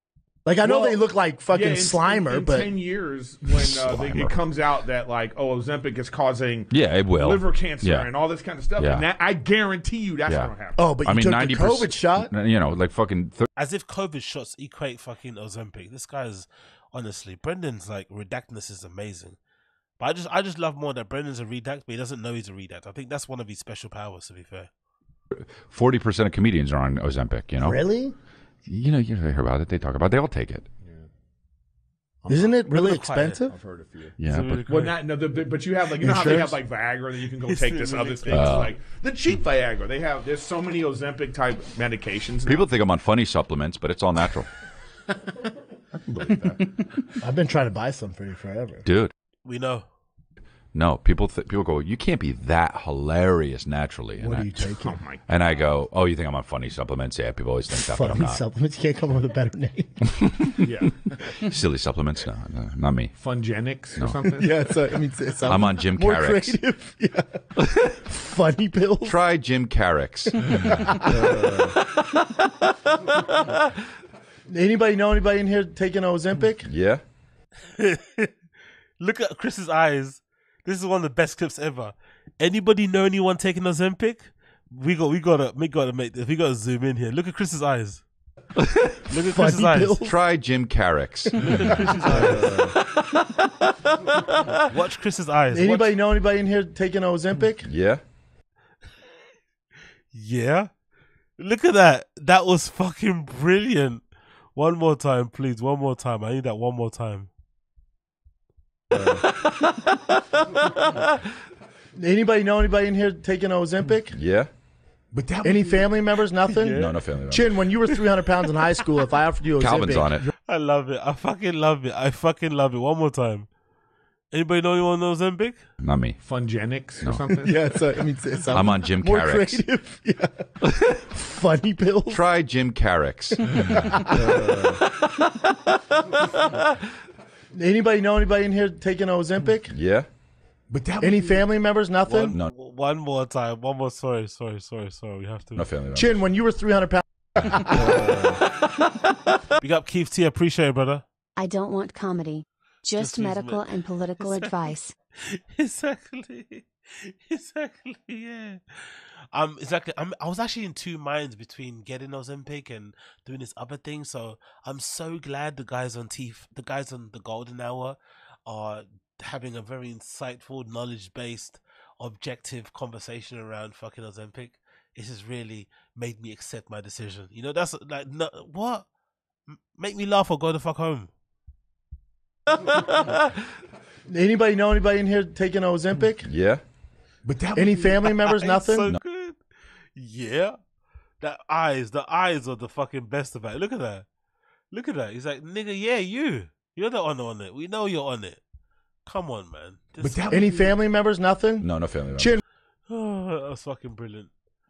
Like I know Well, they look like fucking Yeah, in- Slimer, in, in but ten years when uh, they, it comes out that like oh Ozempic is causing Yeah, it will. liver cancer Yeah. and all this kind of stuff, Yeah. and that, I guarantee you that's Yeah. going to happen. oh, but you I mean, took ninety the COVID shot. You know, like fucking. Th- As if COVID shots equate fucking Ozempic. This guy's honestly Brendan's like redactness is amazing. But I just I just love more that Brendan's a redact, but he doesn't know he's a redact. I think that's one of his special powers. To be fair, Forty percent of comedians are on Ozempic. You know, Really? You know, you hear about it. They talk about. it. They all take it. Isn't it really Look quiet. expensive? heard a few. Yeah, but Well, not no, the, the- but you have like you know how they have like Viagra, that you can go It's take this really other thing, expensive. like the cheap Viagra. They have there's so many Ozempic type medications. now. people think I'm on funny supplements, but it's all natural, I've been trying to buy some for you forever. dude. we know. No, people th- people go. You can't be that hilarious naturally. And What I, are you taking? oh my and I go, oh, you think I'm on funny supplements? Yeah, people always think that, but I'm Funny not. supplements. You can't come up with a better name. yeah, Silly supplements? No, no, not me. Fungenics or something. yeah, it's a, I mean, it I'm on Jim more Carrick's. creative. Yeah. Funny pills. Try Jim Carrick's. Uh. Anybody know anybody in here taking Ozempic? yeah. Look at Chris's eyes. This is one of the best clips ever. Anybody know anyone taking a Ozempic? We got we gotta we gotta make this. We gotta zoom in here. Look at Chris's eyes. Look at Chris's Funny eyes. pills. Try Jim Carrick's. Watch Chris's eyes. Anybody Watch- know anybody in here taking Ozempic? yeah. Yeah. Look at that. That was fucking brilliant. One more time, please. One more time. I need that one more time. Anybody know anybody in here taking Ozempic? Yeah. But that Any family members? Nothing. No, no family. member. Chin, when you were 300 pounds in high school, if I offered you Ozempic, Calvin's on it. I love it. I fucking love it. I fucking love it. One more time. Anybody know anyone knows Ozempic? Not me. Fungenics or something. Yeah, it's a, I mean, it's, sounds I'm on Jim more Carrick's. creative. Yeah. Funny pills. Try Jim Carrick's. Anybody know anybody in here taking Ozempic? yeah. But that Any family members? Nothing. No. One more time. One more. Sorry, sorry, sorry, sorry. We have to. No family. member. Chin, when you were 300 pounds, Big up Keith T. Appreciate it, brother. I don't want comedy. Just Just use medical me- and political advice. exactly. Exactly. Yeah. Um. Exactly. I'm. I was actually in two minds between getting Ozempic and doing this other thing. So I'm so glad the guys on Teeth, the guys on the Golden Hour, are having a very insightful, knowledge-based, objective conversation around fucking Ozempic. This has really made me accept my decision. You know, that's like no, what. Make me laugh or go the fuck home. anybody know anybody in here taking Ozempic? Yeah. But that Any family members? Nothing. So good. Yeah. That eyes, the eyes are the fucking best about it. Look at that. Look at that. He's like, nigga, yeah, you. You're the one on it. We know you're on it. Come on, man. But that Any family members? Nothing. No, no family. member. Chin, Oh, that was fucking brilliant.